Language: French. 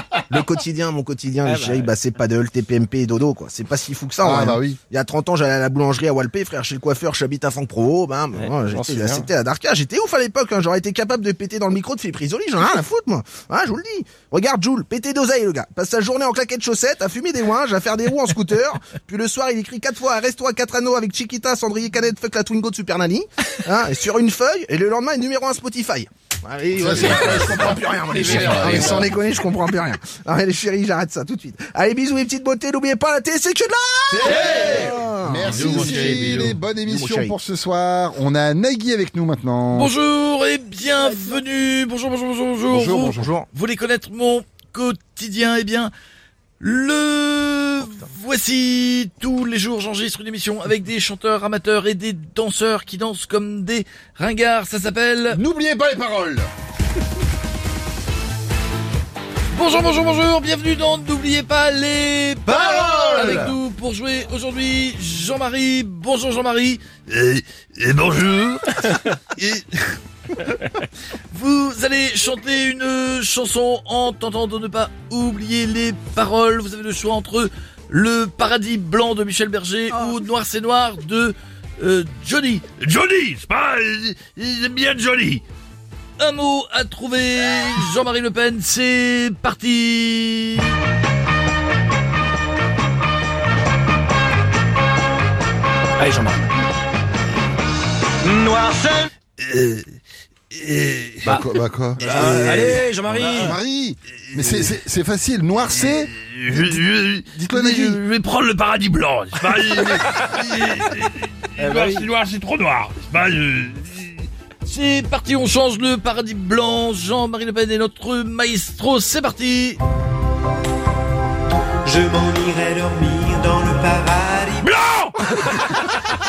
le quotidien, mon quotidien, les chéris, bah c'est pas de TPMP et dodo quoi. C'est pas si fou que ça. en Ah, vrai, bah hein. oui. Il y a 30 ans, j'allais à la boulangerie à Walpé, frère, chez le coiffeur, j'habite à Franck Provo. Bam, moi, j'en j'étais- souviens. c'était à Darka. J'étais ouf à l'époque. hein. J'aurais été capable de péter dans le micro de Philippe Risoli. J'en ai rien à foutre, moi. Hein, je vous le dis. Regarde Jules, pété d'oseille, le gars. Passe sa journée en claquettes chaussettes, à fumer des ouinges, à faire des roues en scooter. Puis le soir, il écrit quatre fois Arrête-toi, quatre anneaux avec Chiquita, Cendrier Canette, fuck la Twingo de Super Nanny. Hein, et sur une feuille. Et le lendemain, il est numéro un Spotify. Allez, ouais, je comprends plus rien, moi, les chéris. Non, mais sans déconner, je comprends plus rien. Non, mais les chéris, j'arrête ça tout de suite. Allez, bisous, les petites beautés. N'oubliez pas la télé, c'est que de la Merci Bisous, mon chéri, Cyril bisous. et bonne Bisous, mon émission chéri. pour ce soir. On a Nagui avec nous maintenant. Bonjour et bienvenue. Bonjour, bonjour, bonjour, bonjour. Bonjour, vous, bonjour. vous voulez connaître mon quotidien Eh bien, le voici. Tous les jours, j'enregistre une émission avec des chanteurs amateurs et des danseurs qui dansent comme des ringards. Ça s'appelle. N'oubliez pas les paroles Bonjour, bonjour, bonjour. Bienvenue dans N'oubliez pas les paroles. Avec nous pour jouer aujourd'hui, Jean-Marie. Bonjour, Jean-Marie. Et, et bonjour. Et- Vous allez chanter une chanson en tentant de ne pas oublier les paroles. Vous avez le choix entre Le Paradis Blanc de Michel Berger ou Noir c'est Noir de euh, Johnny. Johnny, c'est pas... J'aime bien Johnny. Ah. Un mot à trouver, Jean-Marie Le Pen, c'est parti Allez, Jean-Marc. Bah quoi, bah quoi Ah, Ah, Allez, Jean-Marie. Ah, Marie Mais c'est- c'est c'est facile, noir c'est Je, je- Dites-le, je- Nagui. je vais prendre le paradis blanc. C'est pas- Eh noir, ben oui. c'est noir, c'est trop noir. C'est pas- je- C'est parti, on change le paradis blanc. Jean-Marie Le Pen est notre maestro. C'est parti. Je m'en irai dormir dans le paradis.